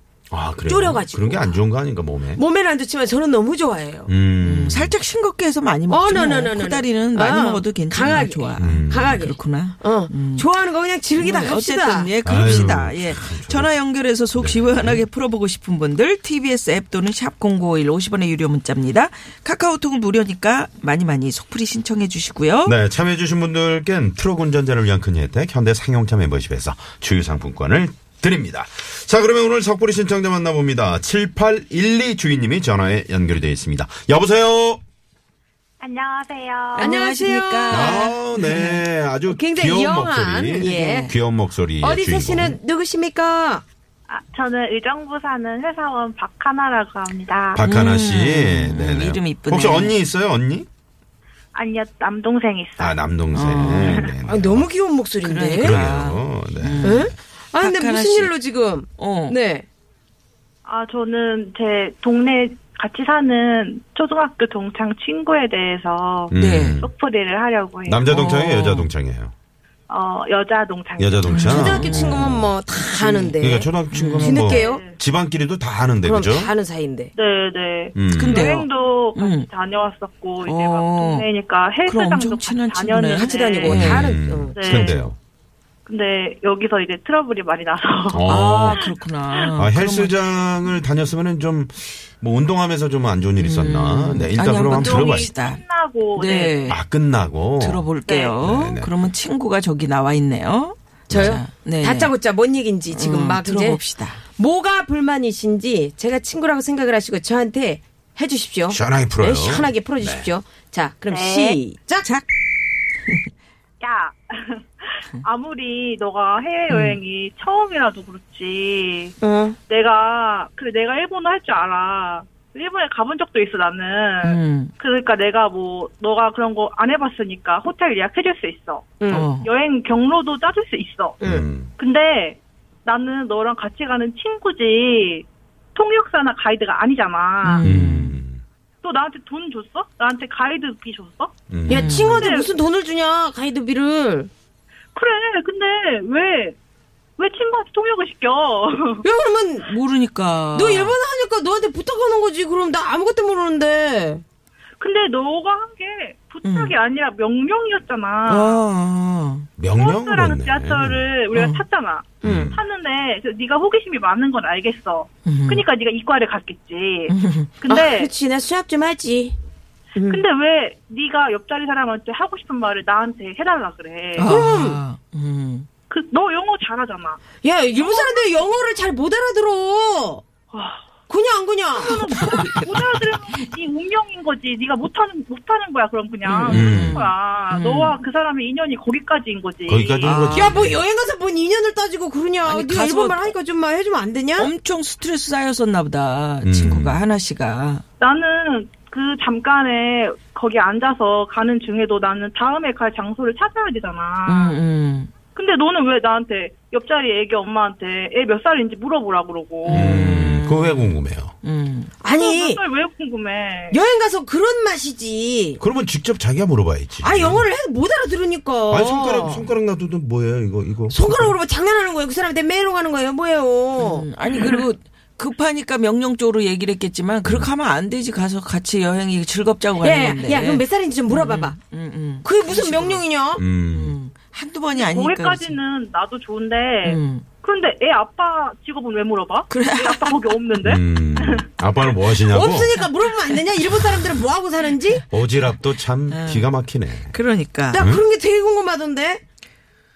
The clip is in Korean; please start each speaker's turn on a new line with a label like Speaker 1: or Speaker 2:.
Speaker 1: 아, 그래요.
Speaker 2: 졸여가지고.
Speaker 1: 그런
Speaker 2: 뭐.
Speaker 1: 게 안 좋은 거 아닌가 몸에.
Speaker 2: 몸에는 안 좋지만 저는 너무 좋아해요.
Speaker 1: 음.
Speaker 3: 살짝 싱겁게 해서 많이 먹지
Speaker 2: 어,
Speaker 3: 뭐.
Speaker 2: no, no, no, no, no.
Speaker 3: 코다리는 많이
Speaker 2: 아,
Speaker 3: 먹어도 괜찮아
Speaker 2: 강하게.
Speaker 3: 좋아
Speaker 1: 음.
Speaker 2: 강하게.
Speaker 3: 그렇구나
Speaker 2: 어, 좋아하는 거 그냥 지르기다
Speaker 3: 네,
Speaker 2: 합시다.
Speaker 3: 어쨌든 예, 그럽시다.
Speaker 1: 아유, 네.
Speaker 3: 예. 전화 연결해서 속 시원하게 풀어보고 싶은 분들 TBS 앱 또는 샵 #0951 50원의 유료 문자입니다. 카카오톡은 무료니까 많이 많이 속풀이 신청해 주시고요.
Speaker 1: 네, 참여해주신 분들께는 트럭 운전자를 위한 큰 혜택, 현대 상용차 멤버십에서 주유상품권을 드립니다. 자, 그러면 오늘 석불이 신청자 만나봅니다. 7812 주인님이 전화에 연결이 되어 있습니다. 여보세요?
Speaker 4: 안녕하세요.
Speaker 2: 안녕하십니까.
Speaker 1: 아, 네. 아주
Speaker 2: 어, 굉장히
Speaker 1: 귀여운
Speaker 2: 영한,
Speaker 1: 목소리.
Speaker 2: 예.
Speaker 1: 귀여운 목소리.
Speaker 2: 어디 사시는 누구십니까?
Speaker 4: 아, 저는 의정부 사는 회사원 박하나라고 합니다.
Speaker 1: 박하나 씨.
Speaker 2: 음,
Speaker 1: 네네.
Speaker 3: 이름 이쁘네.
Speaker 1: 혹시 언니 있어요, 언니?
Speaker 4: 아니요, 남동생 있어요.
Speaker 1: 아, 남동생. 네네.
Speaker 2: 아, 너무 귀여운 목소리인데.
Speaker 3: 그러니까.
Speaker 1: 그러게요. 네.
Speaker 2: 응? 아, 근데
Speaker 3: 박하나
Speaker 2: 무슨
Speaker 3: 씨.
Speaker 2: 일로 지금.
Speaker 3: 어.
Speaker 2: 네.
Speaker 4: 아, 저는 제 동네 같이 사는 초등학교 동창 친구에 대해서
Speaker 2: 음.
Speaker 3: 네.
Speaker 4: 소프리를 하려고 해요.
Speaker 1: 음. 남자 동창이에요,
Speaker 3: 어.
Speaker 1: 여자 동창이에요?
Speaker 4: 어, 여자 동창.
Speaker 1: 여자 동창.
Speaker 2: 초등학교 친구면 뭐 다 아는데.
Speaker 1: 아. 그러니까 초등학교 친구는 뭐
Speaker 2: 뒤늦게요?
Speaker 1: 집안끼리도 다 아는데
Speaker 2: 그럼
Speaker 1: 그죠?
Speaker 2: 다 아는 사이인데.
Speaker 4: 네, 네.
Speaker 1: 음.
Speaker 3: 근데- 근데요.
Speaker 4: 여행도 같이
Speaker 3: 음.
Speaker 4: 다녀왔었고 이제
Speaker 3: 어.
Speaker 4: 막 동네니까 헬스장도
Speaker 3: 엄청
Speaker 4: 같이
Speaker 3: 친한 친구네.
Speaker 4: 다녔는데
Speaker 2: 같이 다니고
Speaker 1: 음.
Speaker 2: 다 아는. 어.
Speaker 4: 네.
Speaker 1: 근데요.
Speaker 4: 근데 여기서 이제 트러블이 많이 나서
Speaker 1: 어.
Speaker 3: 아, 그렇구나.
Speaker 1: 아, 헬스장을 다녔으면은 좀, 뭐, 운동하면서 좀 안 좋은 일 있었나?
Speaker 2: 음.
Speaker 1: 네, 일단
Speaker 3: 아니,
Speaker 1: 그럼
Speaker 3: 한번
Speaker 1: 한번 들어봐시다.
Speaker 3: 들어봅시다.
Speaker 4: 끝나고 네.
Speaker 3: 네.
Speaker 1: 아, 끝나고.
Speaker 3: 들어볼게요.
Speaker 1: 네, 네.
Speaker 3: 그러면 친구가 저기 나와 있네요.
Speaker 2: 저요?
Speaker 3: 자, 네.
Speaker 2: 다짜고짜 뭔 얘기인지 지금
Speaker 3: 음,
Speaker 2: 막
Speaker 3: 들어봅시다.
Speaker 2: 이제 뭐가 불만이신지 제가 친구라고 생각을 하시고 저한테 해주십시오.
Speaker 1: 시원하게 풀어요.
Speaker 2: 네, 시원하게 풀어주십시오. 자, 그럼
Speaker 4: 네.
Speaker 2: 시작.
Speaker 4: 야, 아무리 너가 해외여행이 처음이라도 그렇지.
Speaker 2: 어.
Speaker 4: 내가, 그래, 내가 일본어 할 줄 알아. 일본에 가본 적도 있어, 나는.
Speaker 3: 음.
Speaker 4: 그러니까 내가 뭐, 너가 그런 거 안 해봤으니까 호텔 예약해줄 수 있어.
Speaker 2: 음.
Speaker 3: 어.
Speaker 4: 여행 경로도 짜줄 수 있어.
Speaker 1: 음.
Speaker 4: 근데 나는 너랑 같이 가는 친구지. 통역사나 가이드가 아니잖아.
Speaker 2: 네.
Speaker 3: 음.
Speaker 1: 음.
Speaker 4: 또 나한테 돈 줬어? 나한테 가이드비 줬어?
Speaker 1: 음.
Speaker 2: 야, 친구한테
Speaker 4: 네.
Speaker 2: 무슨 돈을 주냐, 가이드비를.
Speaker 4: 그래, 근데 왜, 왜 친구한테 통역을 시켜?
Speaker 2: 야, 그러면
Speaker 3: 모르니까.
Speaker 2: 음. 너 일본어 하니까 너한테 부탁하는 거지. 그럼 나 아무것도 모르는데.
Speaker 4: 근데 너가 한 게 부탁이 아니라
Speaker 3: 아,
Speaker 4: 명령이었잖아.
Speaker 3: 아.
Speaker 1: 명령을
Speaker 4: 버스라는
Speaker 1: 했네.
Speaker 4: 지하철을 우리가
Speaker 3: 어.
Speaker 4: 탔잖아.
Speaker 1: 음.
Speaker 4: 탔는데 그래서 네가 호기심이 많은 건 알겠어.
Speaker 3: 음.
Speaker 4: 그러니까 네가 이과를 갔겠지.
Speaker 2: 아,
Speaker 4: 근데
Speaker 2: 그렇지. 나 수학 좀 하지. 음.
Speaker 4: 근데 왜 네가 옆자리 사람한테 하고 싶은 말을 나한테 해달라 그래?
Speaker 3: 아, 음.
Speaker 4: 그 너 영어 잘하잖아.
Speaker 2: 야, 일본 사람들 영어를 잘 못 알아들어. 그냥, 그냥.
Speaker 4: 못 알아들으면 네 운명인 거지. 네가 못하는 못하는 거야. 그럼 그냥
Speaker 1: 음.
Speaker 4: 그런 거야. 너와 그 사람의 인연이 거기까지인 거지.
Speaker 1: 거기까지는 그렇지.
Speaker 2: 야, 뭐 여행 가서 뭔 인연을 따지고 그러냐.
Speaker 3: 아니,
Speaker 2: 네가
Speaker 3: 가서-
Speaker 2: 일본말 하니까 좀 막 해주면 안 되냐?
Speaker 3: 엄청 스트레스 쌓였었나 보다.
Speaker 1: 음.
Speaker 3: 친구가 하나 씨가.
Speaker 4: 나는 그 잠깐에 거기 앉아서 가는 중에도 나는 다음에 갈 장소를 찾아야 되잖아.
Speaker 3: 음, 음.
Speaker 4: 근데 너는 왜 나한테 옆자리 애기 엄마한테 애 몇 살인지 물어보라 그러고.
Speaker 1: 음, 그거 왜 궁금해요?
Speaker 3: 음.
Speaker 2: 아니,
Speaker 4: 몇살왜 궁금해?
Speaker 2: 여행 가서 그런 맛이지.
Speaker 1: 그러면 직접 자기가 물어봐야지.
Speaker 2: 아, 영어를 해도 못 알아들으니까.
Speaker 1: 아니, 손가락, 손가락 놔두도 뭐예요, 이거, 이거.
Speaker 2: 으로뭐 장난하는 거예요. 그 사람한테 메롱하는 거예요. 뭐예요.
Speaker 3: 음. 아니 그리고 급하니까 명령적으로 얘기를 했겠지만 그렇게 하면 안 되지 가서 같이 여행이 즐겁자고 가는
Speaker 2: 야,
Speaker 3: 건데.
Speaker 2: 예, 야, 그럼 몇 살인지 좀 물어봐봐.
Speaker 3: 음, 음.
Speaker 2: 그게 무슨 명령이냐?
Speaker 1: 음.
Speaker 3: 한두 번이 아니니까.
Speaker 4: 거기까지는 나도 좋은데
Speaker 3: 그렇지. 음.
Speaker 4: 그런데 애 아빠 직업은 왜 물어봐? 그래. 애 아빠 거기 없는데?
Speaker 1: 음. 아빠는 뭐
Speaker 3: 음.
Speaker 1: 하시냐고?
Speaker 2: 네? 없으니까 물어보면 안 되냐? 일본 사람들은 뭐 하고 사는지?
Speaker 1: 오지랖도 참 기가 막히네.
Speaker 3: 그러니까.
Speaker 2: 나 그런 게 되게 궁금하던데.